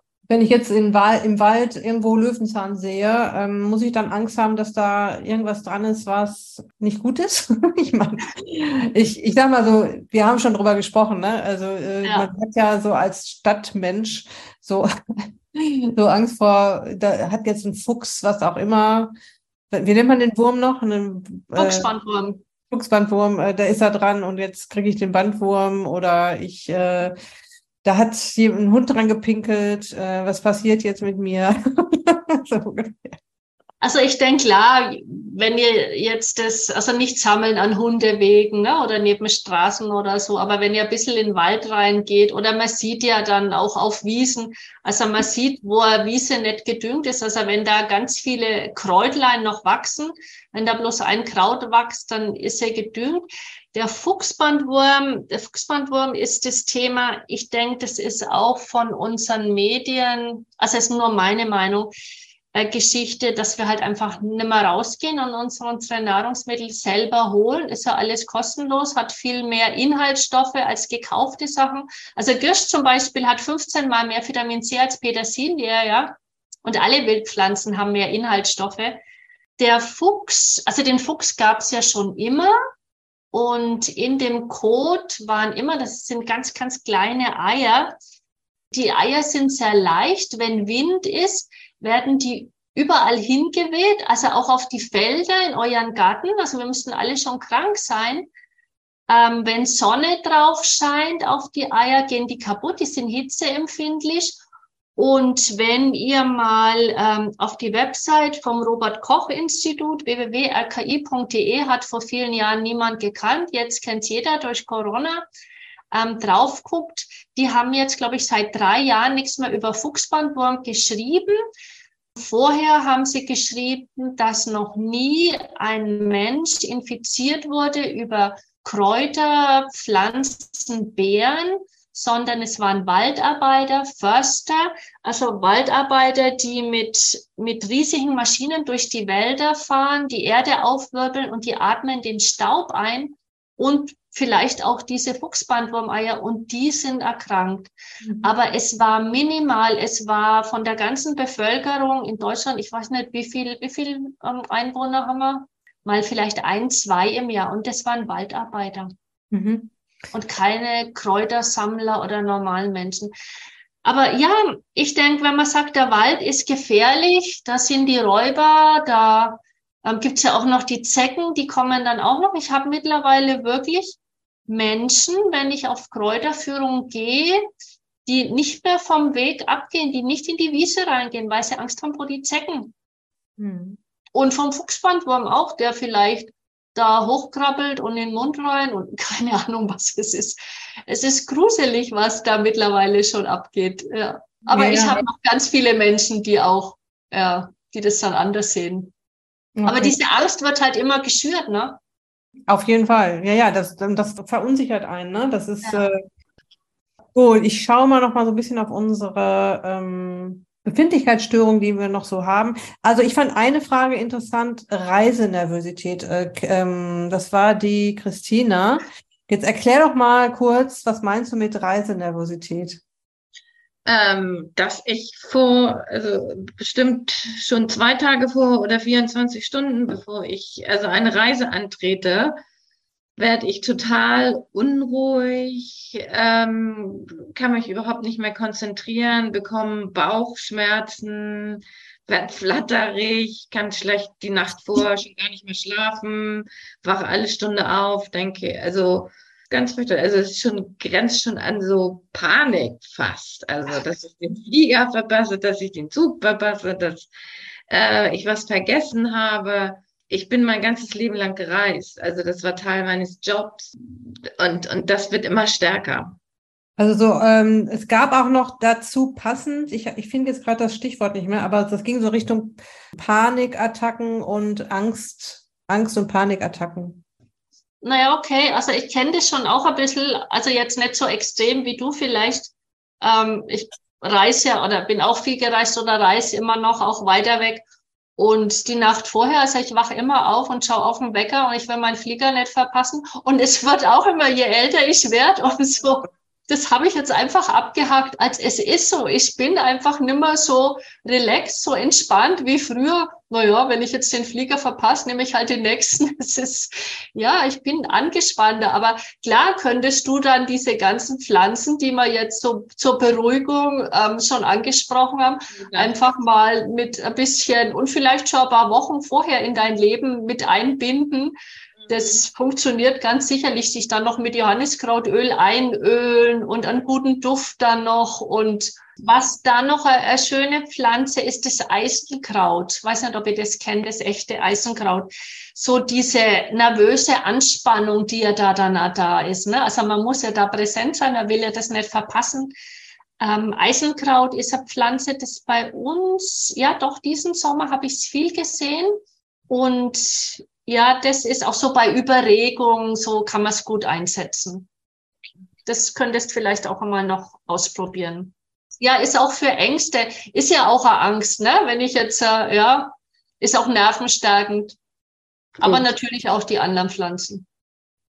Wenn ich jetzt im Wald irgendwo Löwenzahn sehe, ähm, muss ich dann Angst haben, dass da irgendwas dran ist, was nicht gut ist? ich meine, ich, ich sag mal so, wir haben schon drüber gesprochen, ne? Also äh, ja. man hat ja so als Stadtmensch so, so Angst vor, da hat jetzt ein Fuchs, was auch immer. Wie nennt man den Wurm noch? Einen, äh, Fuchsbandwurm. Fuchsbandwurm, äh, da ist er dran und jetzt kriege ich den Bandwurm oder ich äh, da hat ein Hund dran gepinkelt, äh, was passiert jetzt mit mir? so Also ich denke klar, wenn ihr jetzt das, also nicht sammeln an Hundewegen ne, oder neben Straßen oder so, aber wenn ihr ein bisschen in den Wald reingeht oder man sieht ja dann auch auf Wiesen, also man sieht, wo eine Wiese nicht gedüngt ist, also wenn da ganz viele Kräutlein noch wachsen, wenn da bloß ein Kraut wächst, dann ist er gedüngt. Der Fuchsbandwurm, der Fuchsbandwurm ist das Thema. Ich denke, das ist auch von unseren Medien, also es ist nur meine Meinung, Geschichte, dass wir halt einfach nicht mehr rausgehen und uns unsere Nahrungsmittel selber holen. Ist ja alles kostenlos, hat viel mehr Inhaltsstoffe als gekaufte Sachen. Also Girsch zum Beispiel hat 15 mal mehr Vitamin C als Petersilie, ja. Und alle Wildpflanzen haben mehr Inhaltsstoffe. Der Fuchs, also den Fuchs gab es ja schon immer. Und in dem Kot waren immer, das sind ganz, ganz kleine Eier. Die Eier sind sehr leicht. Wenn Wind ist, werden die überall hingeweht, also auch auf die Felder in euren Garten. Also wir müssten alle schon krank sein. Ähm, wenn Sonne drauf scheint auf die Eier, gehen die kaputt, die sind hitzeempfindlich. Und wenn ihr mal ähm, auf die Website vom Robert Koch Institut www.rki.de hat vor vielen Jahren niemand gekannt, jetzt kennt jeder durch Corona, ähm, drauf guckt, die haben jetzt, glaube ich, seit drei Jahren nichts mehr über Fuchsbandwurm geschrieben. Vorher haben sie geschrieben, dass noch nie ein Mensch infiziert wurde über Kräuter, Pflanzen, Beeren, sondern es waren Waldarbeiter, Förster, also Waldarbeiter, die mit, mit riesigen Maschinen durch die Wälder fahren, die Erde aufwirbeln und die atmen den Staub ein und vielleicht auch diese Fuchsbandwurmeier und die sind erkrankt. Mhm. Aber es war minimal. Es war von der ganzen Bevölkerung in Deutschland, ich weiß nicht, wie viel, wie viel ähm, Einwohner haben wir? Mal vielleicht ein, zwei im Jahr. Und das waren Waldarbeiter. Mhm. Und keine Kräutersammler oder normalen Menschen. Aber ja, ich denke, wenn man sagt, der Wald ist gefährlich, da sind die Räuber, da ähm, gibt es ja auch noch die Zecken, die kommen dann auch noch. Ich habe mittlerweile wirklich Menschen, wenn ich auf Kräuterführung gehe, die nicht mehr vom Weg abgehen, die nicht in die Wiese reingehen, weil sie Angst haben vor die Zecken. Hm. Und vom Fuchsbandwurm auch, der vielleicht da hochkrabbelt und in den Mund rein und keine Ahnung, was es ist. Es ist gruselig, was da mittlerweile schon abgeht. Ja. Aber ja, ich habe noch ganz viele Menschen, die auch, ja, die das dann anders sehen. Okay. Aber diese Angst wird halt immer geschürt, ne? Auf jeden Fall. Ja, ja, das, das verunsichert einen, ne? Das ist ja. äh, gut. Ich schaue mal noch mal so ein bisschen auf unsere ähm, Befindlichkeitsstörungen, die wir noch so haben. Also ich fand eine Frage interessant, Reisenervosität. Äh, ähm, das war die Christina. Jetzt erklär doch mal kurz, was meinst du mit Reisenervosität? Ähm, dass ich vor, also bestimmt schon zwei Tage vor oder 24 Stunden, bevor ich also eine Reise antrete, werde ich total unruhig, ähm, kann mich überhaupt nicht mehr konzentrieren, bekomme Bauchschmerzen, werde flatterig, kann schlecht die Nacht vor schon gar nicht mehr schlafen, wache alle Stunde auf, denke, also ganz fürchterlich. Also es ist schon, grenzt schon an so Panik fast. Also, dass ich den Flieger verpasse, dass ich den Zug verpasse, dass äh, ich was vergessen habe. Ich bin mein ganzes Leben lang gereist. Also das war Teil meines Jobs. Und, und das wird immer stärker. Also so, ähm, es gab auch noch dazu passend, ich, ich finde jetzt gerade das Stichwort nicht mehr, aber das ging so Richtung Panikattacken und Angst, Angst und Panikattacken. Naja, okay. Also ich kenne das schon auch ein bisschen, also jetzt nicht so extrem wie du vielleicht. Ähm, ich reise ja oder bin auch viel gereist oder reise immer noch auch weiter weg. Und die Nacht vorher, also ich wache immer auf und schaue auf den Wecker und ich will meinen Flieger nicht verpassen. Und es wird auch immer, je älter ich werde, umso das habe ich jetzt einfach abgehakt, als es ist so. Ich bin einfach nimmer so relaxed, so entspannt wie früher. Naja, wenn ich jetzt den Flieger verpasse, nehme ich halt den nächsten. Es ist, ja, ich bin angespannter. Aber klar könntest du dann diese ganzen Pflanzen, die wir jetzt so zur Beruhigung ähm, schon angesprochen haben, ja. einfach mal mit ein bisschen und vielleicht schon ein paar Wochen vorher in dein Leben mit einbinden das funktioniert ganz sicherlich, sich dann noch mit Johanniskrautöl einölen und einen guten Duft dann noch. Und was da noch eine, eine schöne Pflanze ist, das Eisenkraut. Ich weiß nicht, ob ihr das kennt, das echte Eisenkraut. So diese nervöse Anspannung, die ja da dann da ist. Ne? Also man muss ja da präsent sein, man will ja das nicht verpassen. Ähm, Eisenkraut ist eine Pflanze, das bei uns, ja doch, diesen Sommer habe ich es viel gesehen. Und ja, das ist auch so bei Überregung, so kann man es gut einsetzen. Das könntest vielleicht auch einmal noch ausprobieren. Ja, ist auch für Ängste, ist ja auch eine Angst, ne? Wenn ich jetzt, äh, ja, ist auch nervenstärkend. Aber Gut. natürlich auch die anderen Pflanzen.